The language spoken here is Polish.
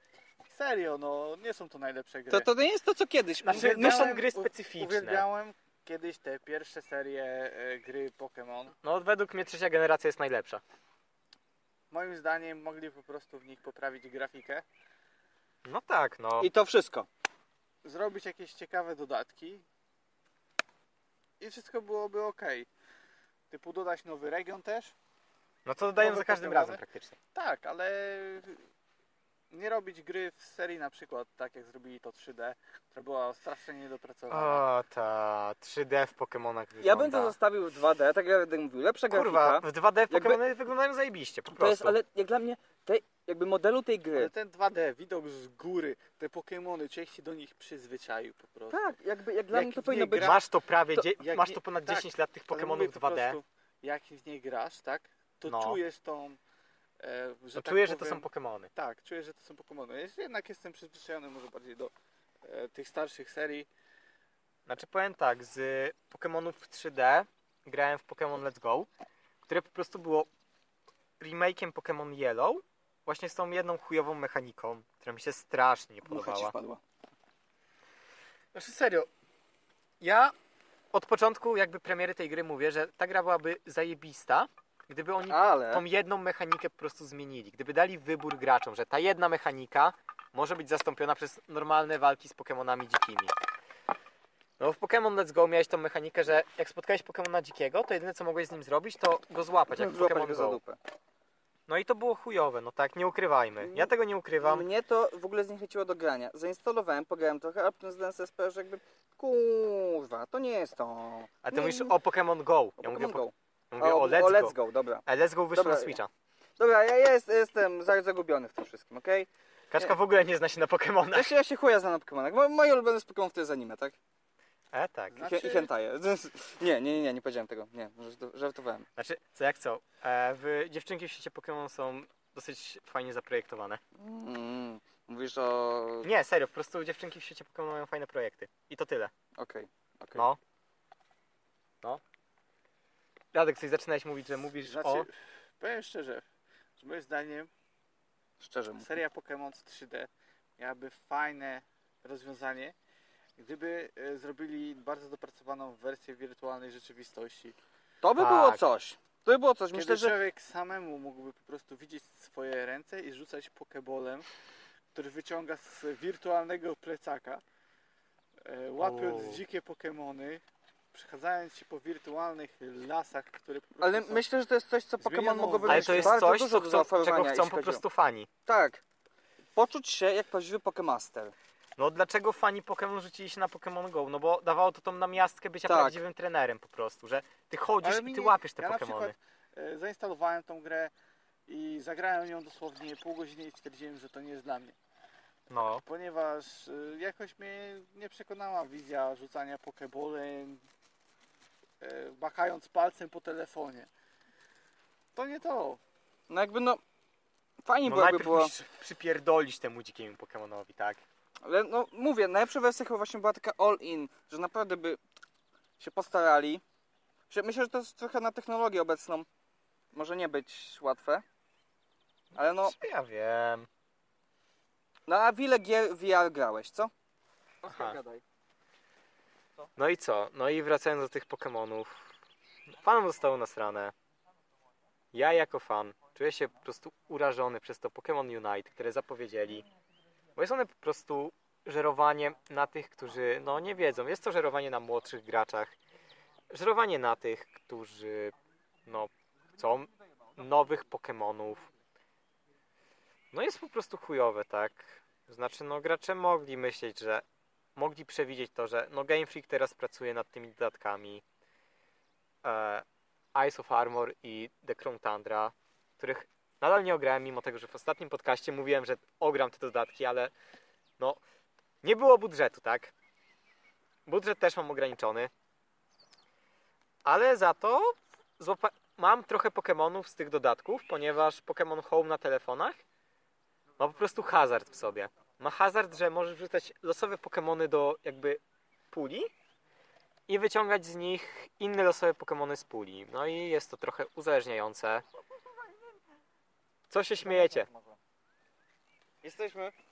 serio, no nie są to najlepsze gry. To, to nie jest to co kiedyś. Znaczy no są Uwielbiałem- gry u- specyficzne. Uwielbiałem kiedyś te pierwsze serie e, gry Pokémon. No według mnie trzecia generacja jest najlepsza. Moim zdaniem mogli po prostu w nich poprawić grafikę, No tak, no. I to wszystko. zrobić jakieś ciekawe dodatki i wszystko byłoby ok. Typu dodać nowy region też? No to dodają nowe za każdym Pokémony? razem praktycznie. Tak, ale nie robić gry w serii na przykład tak jak zrobili to 3D, która była strasznie niedopracowana. O, ta 3D w Pokemonach wygląda. Ja bym to zostawił w 2D, tak jak będę mówił, lepsza Kurwa, grafika. w 2D Jakby- Pokemony wyglądają zajebiście, po prostu. To jest, ale jak dla mnie, tej, jakby modelu tej Ale gry. ten 2D, widok z góry, te Pokémony, człowiek się do nich przyzwyczaił po prostu. Tak, jakby jak dla Jak mnie to w powinno nie być. gra- Masz to prawie, To- dzie- jak masz nie- to ponad tak, 10 lat tych Ale Pokemonów mówię po 2D. prostu, Jak w nie grasz, tak, to No. czujesz tą... E, że to tak czuję, że to powiem, są Pokemony. Tak, czuję, że to są Pokémony. Ja jednak jestem przyzwyczajony może bardziej do e, tych starszych serii. Znaczy powiem tak, z Pokemonów w 3D grałem w Pokemon Let's Go, które po prostu było remake'iem Pokemon Yellow, właśnie z tą jedną chujową mechaniką, która mi się strasznie nie Mucha ci podobała. wpadła. Znaczy serio, ja od początku jakby premiery tej gry mówię, że ta gra byłaby zajebista, gdyby oni tą Ale jedną mechanikę po prostu zmienili. Gdyby dali wybór graczom, że ta jedna mechanika może być zastąpiona przez normalne walki z Pokemonami dzikimi. No bo w Pokémon Let's Go miałeś tą mechanikę, że jak spotkałeś Pokemona dzikiego, to jedyne co mogłeś z nim zrobić, to go złapać, jak w złapać Pokémon go za Go. dupę. No i to było chujowe, no tak, nie ukrywajmy. Ja tego nie ukrywam. Mnie to w ogóle zniechęciło do grania. Zainstalowałem, pograłem trochę, a potem zdałem sobie sprawę, że jakby kurwa, to nie jest to. A ty Nie, mówisz nie, o Pokémon Go. o Ja mówię Pokémon o, Go. po, mówię o, Let's, Go. dobra. A Let's Go wyszło Dobra, na Switcha. Dobra, ja ja jest, jestem za- zagubiony w tym wszystkim, okej? Kaczka w ogóle nie zna się na Pokemonach. Ja się, ja się chuja znam na Pokemonach. Mo- Moje ulubione z Pokemonów to jest anime, tak? E, tak. I, he- i hentaje. Nie, nie, nie, nie, nie powiedziałem tego. Nie, żartu- żartowałem. Znaczy, co jak co? E, w, dziewczynki w świecie Pokémon są dosyć fajnie zaprojektowane. Mm, mówisz o... Okej, Nie, serio, po prostu dziewczynki w świecie Pokémon mają fajne projekty. I to tyle. okej. No. No. Radek, coś zaczynałeś mówić, że mówisz Znaczy, o... powiem szczerze, że moim zdaniem Szczerze mówiąc. seria Pokémon 3D miałaby fajne rozwiązanie, gdyby e, zrobili bardzo dopracowaną wersję wirtualnej rzeczywistości. To by Tak. było coś. To by było coś. Myślę, Kiedy że... człowiek samemu mógłby po prostu widzieć swoje ręce i rzucać pokebolem, który wyciąga z wirtualnego plecaka, e, łapiąc O. dzikie pokemony, przechadzając się po wirtualnych lasach, które po prostu Ale są... myślę, że to jest coś, co Zmienią Pokémon mogłoby Ale Ale mieć to jest bardzo coś, dużo co do chcą, zaoferowania, czego jeśli chcą po chodzi o- prostu fani. Tak. Poczuć się jak prawdziwy Pokemaster. No dlaczego fani Pokémon rzucili się na Pokémon Go? No bo dawało to tą namiastkę bycia Tak. prawdziwym trenerem po prostu, że ty chodzisz Ale i mi ty nie- łapiesz te ja na Pokémony. przykład e, zainstalowałem tą grę i zagrałem ją dosłownie pół godziny i stwierdziłem, że to nie jest dla mnie. No. Ponieważ e, jakoś mnie nie przekonała wizja rzucania pokebolem, e, machając palcem po telefonie. To nie to. No jakby no... Fajnie No byłoby najpierw było... musisz przypierdolić temu dzikiemu Pokemonowi, tak? Ale no mówię, najlepsza wersja chyba właśnie była taka all in, że naprawdę by się postarali. Że Myślę, że to jest trochę na technologię obecną. Może nie być łatwe. Ale no, Czy ja wiem. no a w ile gier VR grałeś, co? Aha. No i co? No i wracając do tych Pokemonów. Fanom zostało nasrane. Ja jako fan czuję się po prostu urażony przez to Pokémon Unite, które zapowiedzieli. Bo jest one po prostu żerowaniem na tych, którzy no nie wiedzą. Jest to żerowanie na młodszych graczach. Żerowanie na tych, którzy no chcą nowych Pokemonów. No jest po prostu chujowe, tak? Znaczy no gracze mogli myśleć, że mogli przewidzieć to, że no Game Freak teraz pracuje nad tymi dodatkami e, Eyes of Armor i The Crown Tundra, których nadal nie ograłem, mimo tego, że w ostatnim podcaście mówiłem, że ogram te dodatki, ale no nie było budżetu, tak? Budżet też mam ograniczony, ale za to złapa- mam trochę Pokemonów z tych dodatków, ponieważ Pokémon Home na telefonach ma po prostu hazard w sobie ma hazard, że możesz wrzucać losowe Pokemony do jakby puli i wyciągać z nich inne losowe Pokemony z puli. No i jest to trochę uzależniające. Co się śmiejecie? Jesteśmy.